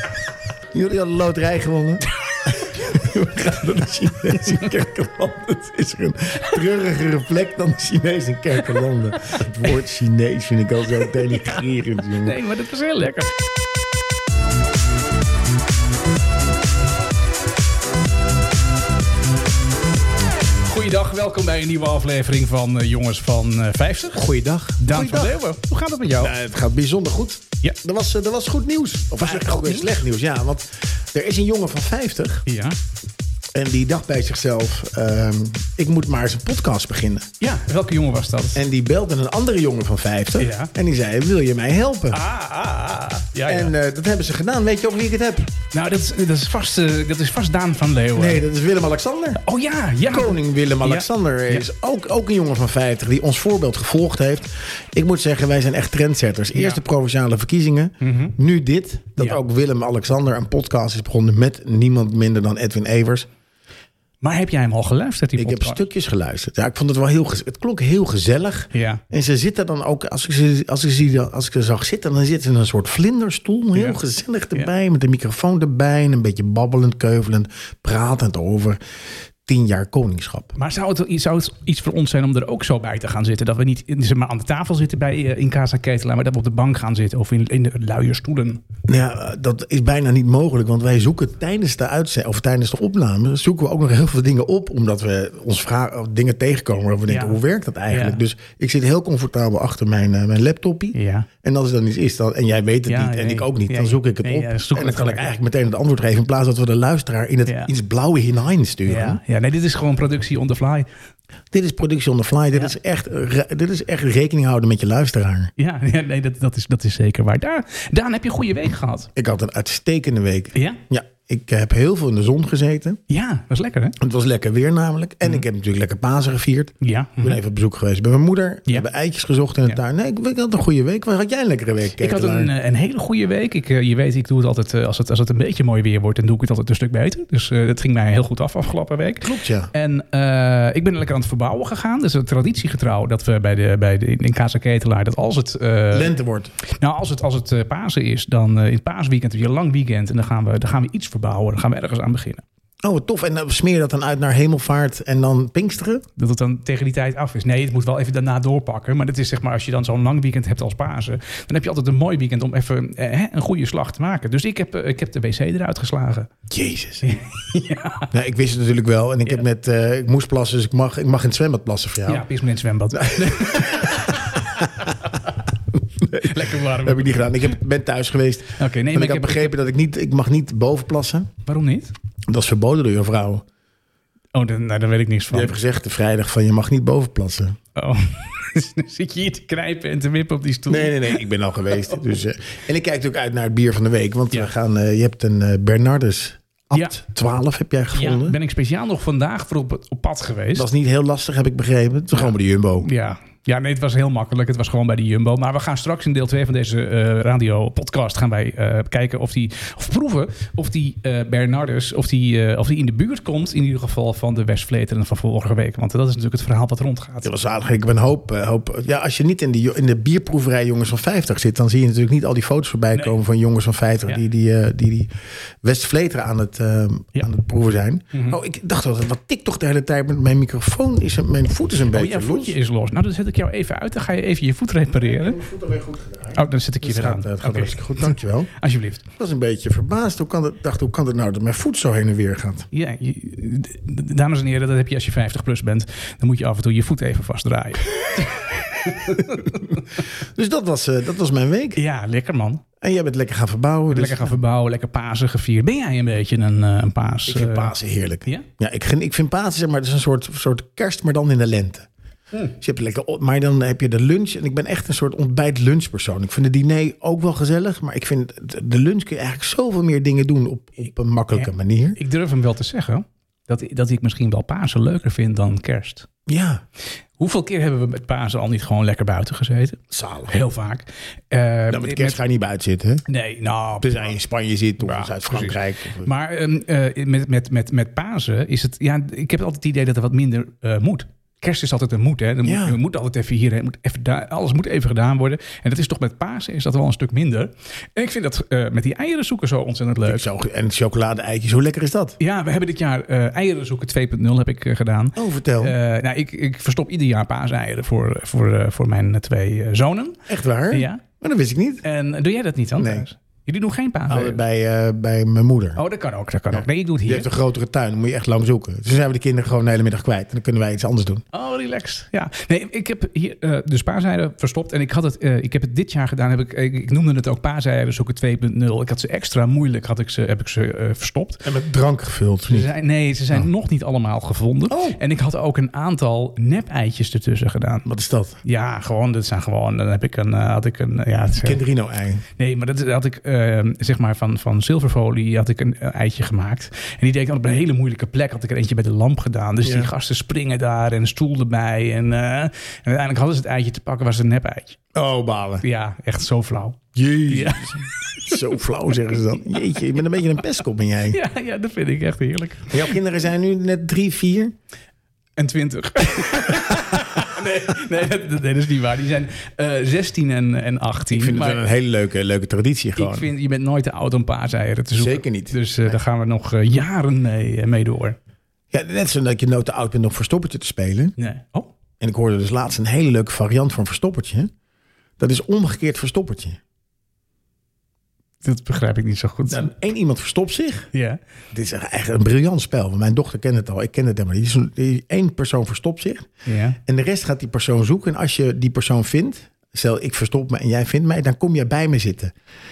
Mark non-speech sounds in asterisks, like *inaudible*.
Jullie hadden loterij *laughs* gewonnen. We gaan door de Chinese kerkenlanden. Het is er een treurigere plek dan de Chinese kerkenlanden. Het woord Chinees vind ik al zo denigrerend, jongen. Nee, maar dat was heel lekker. Goeiedag, welkom bij een nieuwe aflevering van eh, Jongens van eh, 50. Goeiedag. Daan van Goeiedag. Leeuwen, hoe gaat het met jou? Nou, het gaat bijzonder goed. Ja. Er was, eh, er was goed nieuws. Of was er goed ook weer nieuws? slecht nieuws? Ja, want er is een jongen van 50 ja. en die dacht bij zichzelf: ehm, ik moet maar eens een podcast beginnen. ja, welke jongen was dat? En die belde een andere jongen van 50 Ja. en die zei: Wil je mij helpen? Ah, ah, ah. Ja, ja. En eh, dat hebben ze gedaan. Weet je ook wie ik het heb? nou, dat is, dat, is vast, eh, dat is vast Daan van Leeuwen. Nee, dat is Willem-Alexander. Oh ja, ja. Koning Willem-Alexander Ja. is ook, ook een jongen van 50 die ons voorbeeld gevolgd heeft. Ik moet zeggen, wij zijn echt trendsetters. Eerst Ja. Mhm. de provinciale verkiezingen, nu dit. Dat Ja. ook Willem-Alexander een podcast is begonnen met niemand minder dan Edwin Evers. Maar heb jij hem al geluisterd, die Ik heb podcast? stukjes geluisterd. Ja, ik vond het wel heel gez- Het klonk heel gezellig. Ja. En ze zitten dan ook, als ik ze, als ik ze, als ik ze zag zitten, dan zitten ze in een soort vlinderstoel. Heel Ja. gezellig erbij, met een microfoon erbij. En een beetje babbelend, keuvelend, pratend over tien jaar koningschap. Maar zou het, wel- zou het iets voor ons zijn om er ook zo bij te gaan zitten? Dat we niet in- zeg maar, aan de tafel zitten bij, eh, in Casa Ketelaar, maar dat we op de bank gaan zitten of in, in de luie stoelen. Nou Ja, dat is bijna niet mogelijk, want wij zoeken tijdens de uitzending of tijdens de opname zoeken we ook nog heel veel dingen op, omdat we ons vragen, of dingen tegenkomen waarvan we denken Ja. hoe werkt dat eigenlijk. Ja. Dus ik zit heel comfortabel achter mijn, eh, mijn laptopje. Ja. En als er dan iets is, dan, en jij weet het Ja, niet en nee. ik ook niet, Ja, dan zoek ik het nee, op. ja, en zoek dan kan het ik gelijk. eigenlijk meteen het antwoord geven, in plaats dat we de luisteraar in het, Ja. in het blauwe hinein sturen. Ja. ja, nee, dit is gewoon productie on the fly. Dit is productie on the fly, dit, is, echt, eh, re- dit is echt rekening houden met je luisteraar. Ja, *laughs* ja nee, dat, dat, is, dat is zeker waar. Daar, Daan, heb je een goede week gehad? Ik had een uitstekende week. Ja? Ja, ik heb heel veel in de zon gezeten. Ja, was lekker hè? Het was lekker weer namelijk. En Mhm. ik heb natuurlijk lekker Pasen gevierd. Ja. Ik ben even op bezoek geweest bij mijn moeder. We Mhm. Ja. hebben eitjes gezocht in de Ja. tuin. Nee, ik, ik had een goede week. Waar had jij een lekkere week? Ik had een, Ketelaar? eh, een hele goede week. Ik, eh, je weet, ik doe het altijd eh, als het, als het een beetje mooi weer wordt, dan doe ik het altijd een stuk beter. Dus eh, dat ging mij heel goed af afgelopen week. Klopt, ja. En eh, ik ben lekker aan het verbouwen gegaan. Dus een traditiegetrouw dat we bij de, bij de, in Casa Ketelaar, dat als het, eh, Lente wordt. nou, als het, als het eh, Pasen is, dan eh, in het paasweekend heb je een lang weekend. En dan gaan, we, dan gaan we iets verbouwen. Dan gaan we ergens aan beginnen. Oh, wat tof. En dan smeer je dat dan uit naar hemelvaart en dan pinksteren? Dat het dan tegen die tijd af is. Nee, het moet wel even daarna doorpakken. Maar dat is zeg maar, als je dan zo'n lang weekend hebt als Pasen. dan heb je altijd een mooi weekend om even eh, hè, een goede slag te maken. Dus ik heb, eh, ik heb de wc eruit geslagen. *laughs* Jezus. Nou, ik wist het natuurlijk wel. En ik, heb net, eh, ik moest plassen, dus ik mag, ik mag in het zwembad plassen voor jou. Ja, pis me in het *laughs* zwembad. Lekker warm. Dat heb ik niet gedaan. Ik heb, ben thuis geweest. Oké, nee, maar en ik ik had heb- begrepen dat ik niet, ik mag niet boven plassen. Waarom niet? Dat is verboden door je vrouw. Oh, dan, nou, daar weet ik niks Die van. heeft gezegd de vrijdag van je mag niet boven plassen. Oh, *laughs* dan zit je hier te knijpen en te wippen op die stoel. Nee, nee, nee, ik ben al *laughs* geweest. Dus, eh, en ik kijk ook uit naar het bier van de week. Want Ja. we gaan, eh, je hebt een eh, Bernardus Abt Ja. 12 heb jij Ja, gevonden. ben ik speciaal nog vandaag voor op, op pad geweest. Dat is niet heel lastig, heb ik begrepen. Het is gewoon bij de Jumbo. Ja. ja, nee, het was heel makkelijk. Het was gewoon bij de Jumbo. Maar we gaan straks in deel 2 van deze eh radio-podcast... gaan wij eh, kijken of die... of proeven of die eh, Bernardus... Of die, eh, of die in de buurt komt... in ieder geval van de Westvleteren van vorige week. Want dat is natuurlijk het verhaal wat rondgaat. Dat was aardig. Ik ben een hoop, eh, hoop. Ja, als je niet in de, jo- in de bierproeverij jongens van 50 zit, dan zie je natuurlijk niet al die foto's voorbij Nee. komen van jongens van 50 Ja. die, die, eh, die, die Westvleteren aan het, eh, Ja. aan het proeven zijn. Mhm. Oh, ik dacht altijd, wat tik toch de hele tijd met mijn microfoon? Is, een- mijn voet is een Oh, beetje jouw voetje los. is los. Nou, dan zet ik jou even uit. Dan ga je even je voet repareren. voet alweer goed gedaan. Oh, dan zet ik je Het weer gaat, aan. eh, het gaat Oké, hartstikke goed, *laughs* dankjewel. Alsjeblieft. Ik was een beetje verbaasd. Hoe kan dat, dacht, hoe kan het nou dat mijn voet zo heen en weer gaat? Ja, je- d- d- dames en heren, dat heb je als je 50 plus bent. Dan moet je af en toe je voet even *laughs* vastdraaien. Dus dat was, eh, dat was mijn week. Ja, lekker man. En jij bent lekker gaan verbouwen. Dus lekker gaan verbouwen, lekker Pasen gevierd. Ben jij een beetje een, eh, een paas? Ik vind eh, Pasen heerlijk. Ja? Ja, ik, geniet- ik vind Pasen, zeg maar, het is een soort, soort kerst, maar dan in de lente. Dus je hebt lekker, op- maar dan heb je de lunch. En ik ben echt een soort ontbijt-lunchpersoon. Ik vind het diner ook wel gezellig. Maar ik vind het- de lunch kun je eigenlijk zoveel meer dingen doen op, op een makkelijke manier. Ik durf hem wel te zeggen dat, dat ik misschien wel Pasen leuker vind dan kerst. Ja, Hoeveel keer hebben we met Pasen al niet gewoon lekker buiten gezeten? zalig. Heel vaak. Eh, Oh. Nou, met kerst ga je niet buiten zitten. hè? Nee, nou... Tenzij je in Spanje zit of Ja, in Zuid-Frankrijk. of- Maar ehm, eh, met, met, met, met Pasen is het... Ja, ik heb altijd het idee dat er wat minder eh, moet. Kerst is altijd een moet, hè. Er moet, Ja. er moet altijd even hier, hè. Er moet even daar- alles moet even gedaan worden. En dat is toch met Pasen is dat wel een stuk minder. En ik vind dat eh, met die eieren zoeken zo ontzettend leuk. Zo, en het chocolade-eitje, hoe lekker is dat? Ja, we hebben dit jaar eh eieren zoeken 2.0 heb ik eh, gedaan. Oh, vertel. Eh, nou, ik, ik verstop ieder jaar paaseieren voor, voor, eh, voor mijn eh, twee eh, zonen. Echt waar? Ja. Maar dat wist ik niet. En eh, doe jij dat niet dan? Nee. thuis? Jullie doen geen Nou, paaseieren? bij, eh, bij mijn moeder. Oh, dat kan ook. Dat kan ook. Nee, ik doe het Die hier. heeft een grotere tuin, dan moet je echt lang zoeken. Dus dan zijn we de kinderen gewoon de hele middag kwijt. En dan kunnen wij iets anders doen. Oh, relaxed. Ja. Nee, ik heb hier eh dus paaseieren verstopt. En ik, had het, eh, ik heb het dit jaar gedaan. Heb ik, ik, ik noemde het ook paaseieren zoeken 2.0. Ik had ze extra moeilijk had ik ze, heb ik ze eh, verstopt. En met drank gevuld. Ze zijn, nee, ze zijn Oh. nog niet allemaal gevonden. Oh. En ik had ook een aantal nep-eitjes ertussen gedaan. Wat is dat? Ja, gewoon. Dat zijn gewoon. Dan heb ik een. eh, had ik een. eh, Ja, het zijn- Kinderino-ei. nee, maar dat had ik. eh, zeg maar van, van zilverfolie had ik een eh, eitje gemaakt. En die deed ik dan op een hele moeilijke plek. Had ik er eentje bij de lamp gedaan. Dus Ja. die gasten springen daar en een stoel erbij. En, eh, en uiteindelijk hadden ze het eitje te pakken. Was het een nep eitje. Oh, balen. Ja, echt zo flauw. Jezus. *laughs* Zo flauw zeggen ze dan. Jeetje, je bent een beetje een pestkop in jij. *laughs* Ja, ja dat vind ik echt heerlijk. Jouw kinderen zijn nu net drie, vier. En 20. *laughs* nee, nee, dat, dat- nee, dat is niet waar. Die zijn eh 16 en, en 18. Ik vind maar- het wel een hele leuke, leuke traditie gewoon. Ik vind, je bent nooit te oud om paaseieren te zoeken. Zeker niet. Dus eh, daar gaan we nog eh, jaren mee, eh, mee door. Ja, net zo dat je nooit te oud bent om verstoppertje te spelen. Nee. Oh, En ik hoorde dus laatst een hele leuke variant van verstoppertje. Dat is omgekeerd verstoppertje. dat begrijp ik niet zo goed. Nou, één iemand verstopt zich. ja. Dit is echt een briljant spel. want Mijn dochter kent het al. Ik ken het helemaal niet. Dus die- één persoon verstopt zich. ja. En de rest gaat die persoon zoeken. En als je die persoon vindt, stel ik verstop me en jij vindt mij, dan kom jij bij me zitten.